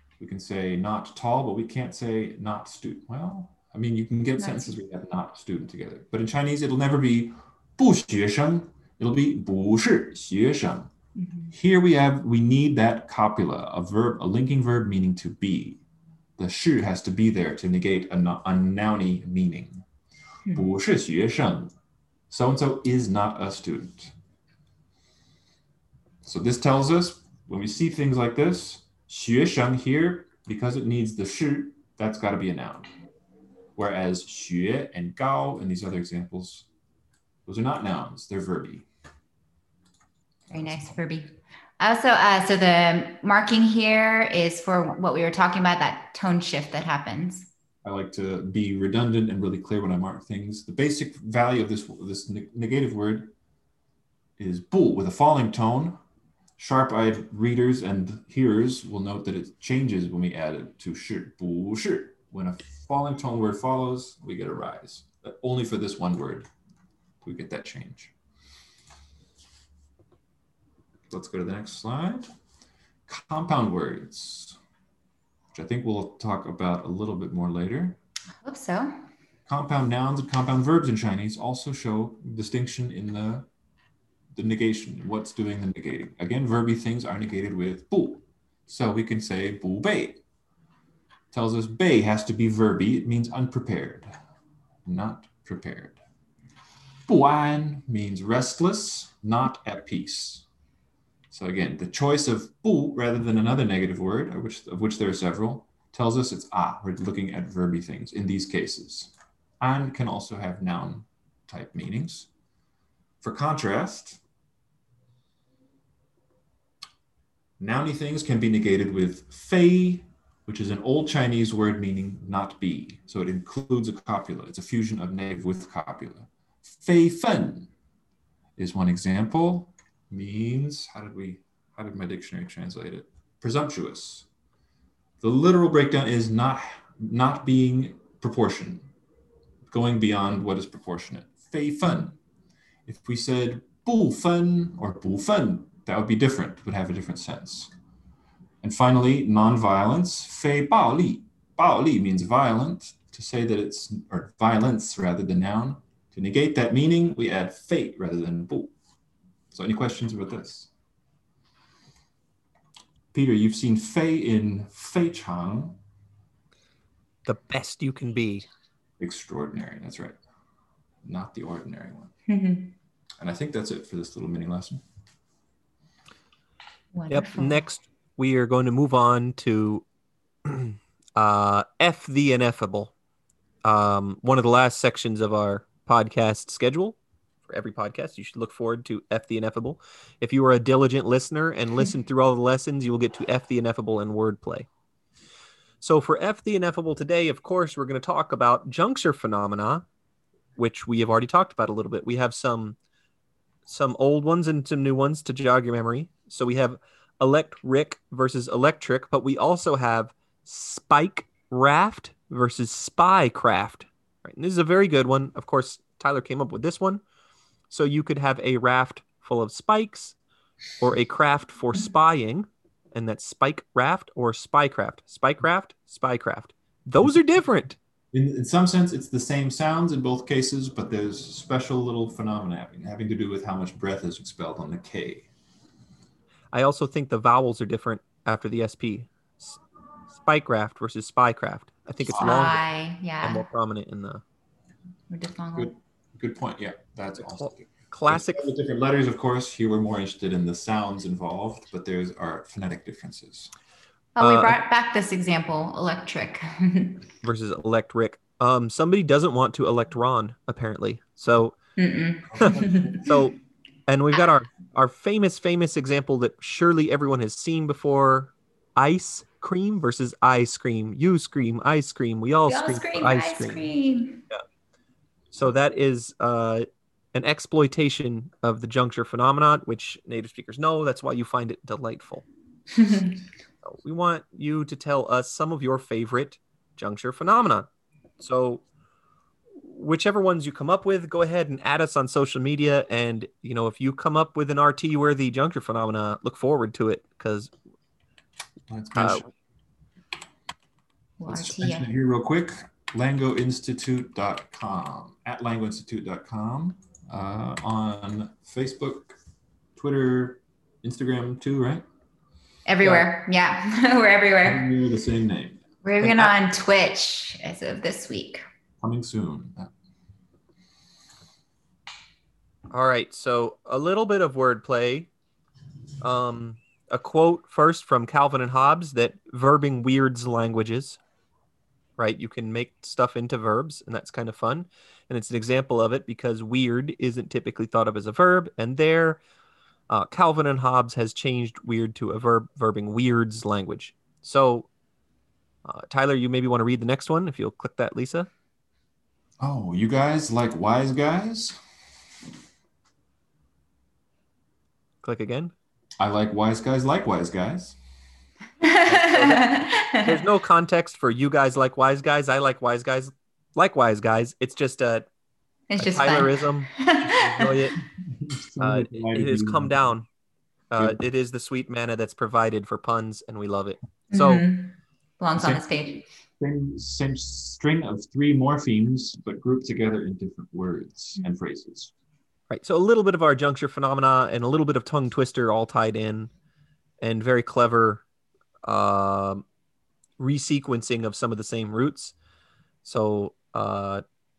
We can say not tall, but we can't say not student. Well, I mean, you can get sentences where you have not student together. But in Chinese, it'll never be 不学生. It'll be 不是学生. Mm-hmm. Here we have, we need that copula, a verb, a linking verb meaning to be. The shu has to be there to negate a, a nouny meaning. 不是学生. So and so is not a student. So this tells us when we see things like this, 学生 here, because it needs the 是, that's got to be a noun. Whereas 学 and 高 and these other examples, those are not nouns, they're verbi. Very nice, verbi. Also, uh, so the marking here is for what we were talking about, that tone shift that happens. I like to be redundant and really clear when I mark things. The basic value of this this neg- negative word is bu with a falling tone. Sharp-eyed readers and hearers will note that it changes when we add it to shi, bu shi. When a falling tone word follows, we get a rise. But only for this one word, we get that change. Let's go to the next slide. Compound words, which I think we'll talk about a little bit more later. I Hope so. Compound nouns and compound verbs in Chinese also show distinction in the, the negation, what's doing the negating. Again, verby things are negated with bu. So we can say bu bei. Tells us bei has to be verby. It means unprepared, not prepared. Bu an means restless, not at peace. So again, the choice of bu rather than another negative word, of which, of which there are several, tells us it's ah. We're looking at verby things in these cases. An can also have noun type meanings. For contrast, nouny things can be negated with fei, which is an old Chinese word meaning not be. So it includes a copula. It's a fusion of negative with copula. Fei fen is one example. Means, how did we, how did my dictionary translate it? Presumptuous. The literal breakdown is not not being proportion, going beyond what is proportionate. Fei fen. If we said bu fen or bu fen, that would be different, would have a different sense. And finally, non-violence. Fei bao li. Bao li means violent. To say that it's or violence rather than noun. To negate that meaning, we add fei rather than bu. So, any questions about this? Peter, you've seen fei in fei chang. The best you can be. Extraordinary. That's right. Not the ordinary one. Mhm. And I think that's it for this little mini lesson. Yep. Next, we are going to move on to uh, F the ineffable. Um, one of the last sections of our podcast schedule. For every podcast, you should look forward to F the ineffable. If you are a diligent listener and listen through all the lessons, you will get to F the ineffable and wordplay. So for F the ineffable today, of course, we're going to talk about juncture phenomena, which we have already talked about a little bit. We have some some old ones and some new ones to jog your memory. So we have electric versus electric, but we also have spike raft versus spy craft. Right. And this is a very good one. Of course, Tyler came up with this one. So you could have a raft full of spikes or a craft for mm-hmm. spying, and that's spike raft or spycraft. Spycraft, spycraft. Those are different. In, in some sense, it's the same sounds in both cases, but there's special little phenomena having, having to do with how much breath is expelled on the K. I also think the vowels are different after the SP. Spycraft versus spycraft. I think it's longer yeah. and more prominent in the We're just long- Good, good point. Yeah, that's also good. classic. With different letters, of course. Here we're more interested in the sounds involved, but there's are phonetic differences. Oh, we Uh, brought back this example, electric. versus electric. Um, somebody doesn't want to elect Ron apparently. So, so, and we've got our our famous famous example that surely everyone has seen before: ice cream versus ice cream. You scream, ice cream. We all We all scream, for scream ice, ice cream. cream. So that is uh, an exploitation of the juncture phenomenon, which native speakers know. That's why you find it delightful. So we want you to tell us some of your favorite juncture phenomena. So whichever ones you come up with, go ahead and add us on social media. And you know, if you come up with an RT worthy juncture phenomena, look forward to it because Let's uh, mention, let's just mention it here real quick. Langoinstitute.com at langoinstitute.com uh, on Facebook, Twitter, Instagram too, right? Everywhere. Yeah, we're everywhere. Under the same name. We're even on Twitch as of this week. Coming soon. All right, so a little bit of wordplay. Um, a quote first from Calvin and Hobbes that verbing weirds languages. Right, you can make stuff into verbs, and that's kind of fun. And it's an example of it because weird isn't typically thought of as a verb, and there, uh, Calvin and Hobbes has changed weird to a verb verbing weirds language. So, uh, Tyler, you maybe want to read the next one if you'll click that, Lisa. Oh, you guys like wise guys? Click again. I like wise guys like wise guys. There's no context for you guys like wise guys. I like wise guys like wise guys. It's just a, it's a just fun. Tylerism. Enjoy it. Uh, it has come down. Uh, it is the sweet manna that's provided for puns, and we love it. So, Mhm. belongs on Same- this page. Same, same string of three morphemes, but grouped together in different words and phrases. right. So, a little bit of our juncture phenomena and a little bit of tongue twister all tied in, and very clever um resequencing of some of the same roots. So, uh,